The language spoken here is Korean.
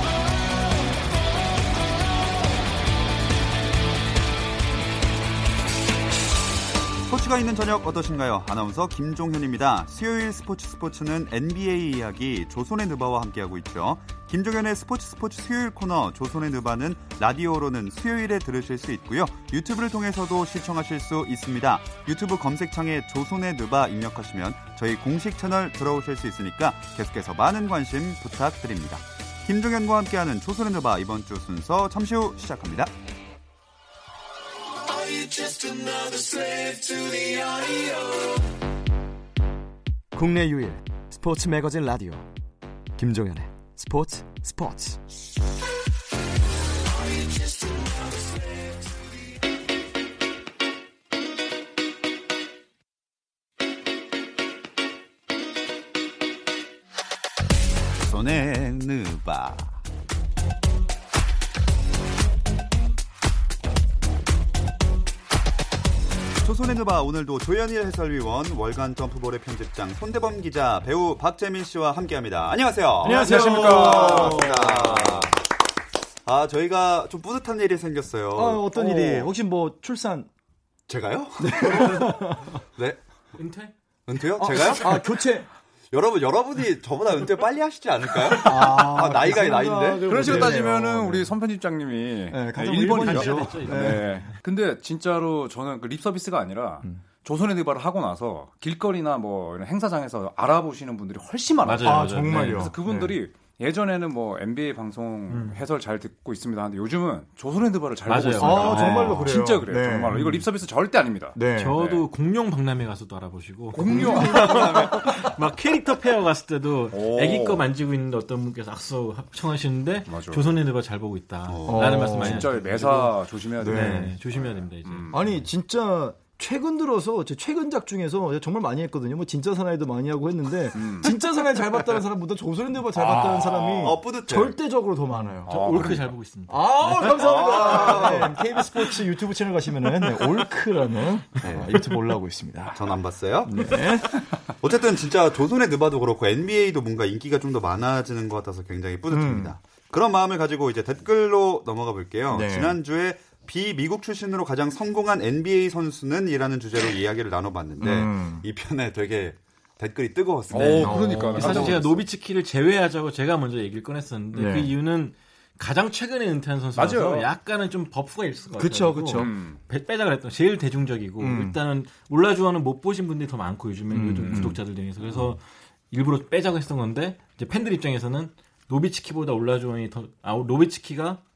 스포츠가 있는 저녁 어떠신가요? 아나운서 김종현입니다. 수요일 스포츠 스포츠는 NBA 이야기 조선의 느바와 함께하고 있죠. 김종현의 스포츠 스포츠 수요일 코너 조선의 느바는 라디오로는 수요일에 들으실 수 있고요. 유튜브를 통해서도 시청하실 수 있습니다. 유튜브 검색창에 조선의 느바 입력하시면 저희 공식 채널 들어오실 수 있으니까 계속해서 많은 관심 부탁드립니다. 김종현과 함께하는 조선의 느바 이번 주 순서 잠시 후 시작합니다. 국내 유일 스포츠 매거진 라디오 김종현의 스포츠 스포츠 조선의 느바 조선의 누바 오늘도 조현일 해설위원 월간 점프볼의 편집장 손대범 기자 배우 박재민 씨와 함께합니다. 안녕하세요. 안녕하십니까. 아 저희가 좀 뿌듯한 일이 생겼어요. 아, 어떤 일이? 혹시 뭐 출산? 제가요? 네. 은퇴? 은퇴요? 제가요? 아, 교체. 여러분 여러분이 저보다 은퇴 빨리 하시지 않을까요? 아, 나이가 나이인데. 그런 식으로 그런 식으로 네. 따지면은 따지면은 우리 선 편집장님이 네, 아, 가장 일본이죠. 일본이죠. 네. 근데 진짜로 저는 그 립서비스가 아니라 조선의 드바를 하고 나서 길거리나 뭐 이런 행사장에서 알아보시는 분들이 훨씬 많아요. 아, 정말요. 네, 그래서 그분들이 예전에는 뭐 NBA 방송 해설 잘 듣고 있습니다. 근데 요즘은 조선의 드바를 잘 보고 맞아요. 있습니다. 아, 정말로 그래요. 네. 진짜 그래요. 네. 정말로. 이거 립서비스 절대 아닙니다. 네. 저도 공룡 박람회 가서도 알아보시고 공룡. 막 캐릭터 페어 갔을 때도 오. 애기 거 만지고 있는데 어떤 분께서 악수 합청하시는데 맞아. 조선의 누가 잘 보고 있다라는 말씀 많이 진짜 하시고. 매사 조심해야 돼요. 네, 조심해야 됩니다 이제 음. 아니, 진짜 최근 들어서 제 최근작 중에서 정말 많이 했거든요. 뭐 진짜 사나이도 많이 하고 했는데 음. 진짜 사나이 잘 봤다는 사람보다 조선인들보다 잘 아, 봤다는 사람이 어, 뿌듯해. 절대적으로 더 많아요. 저 올크 그러니까. 잘 보고 있습니다 아, 감사합니다. 네, KB 스포츠 유튜브 채널 가시면은 네, 올크라는 어, 유튜브 올라오고 있습니다. 전 안 봤어요. 어쨌든 진짜 조선의 느바도 그렇고 NBA도 뭔가 인기가 좀 더 많아지는 것 같아서 굉장히 뿌듯합니다. 그런 마음을 가지고 이제 댓글로 넘어가 볼게요. 네. 지난주에 비미국 출신으로 가장 성공한 NBA 선수는 이라는 주제로 이야기를 나눠봤는데 이 편에 되게 댓글이 오, 뜨거웠습니다. 그러니까. 네. 사실 제가 노비츠키를 제외하자고 제가 먼저 얘기를 꺼냈었는데 네. 그 이유는 가장 최근에 은퇴한 선수라서 맞아요. 약간은 좀 버프가 있을 것 같아요 그쵸, 그쵸. 음. 빼- 빼자 그랬던 제일 대중적이고 일단은 올라주어는 못 보신 분들이 더 많고 요즘에 음, 요즘 구독자들 중에서 그래서 일부러 빼자고 했던 건데 이제 팬들 입장에서는 노비츠키보다 올라주어이 더아 노비츠키가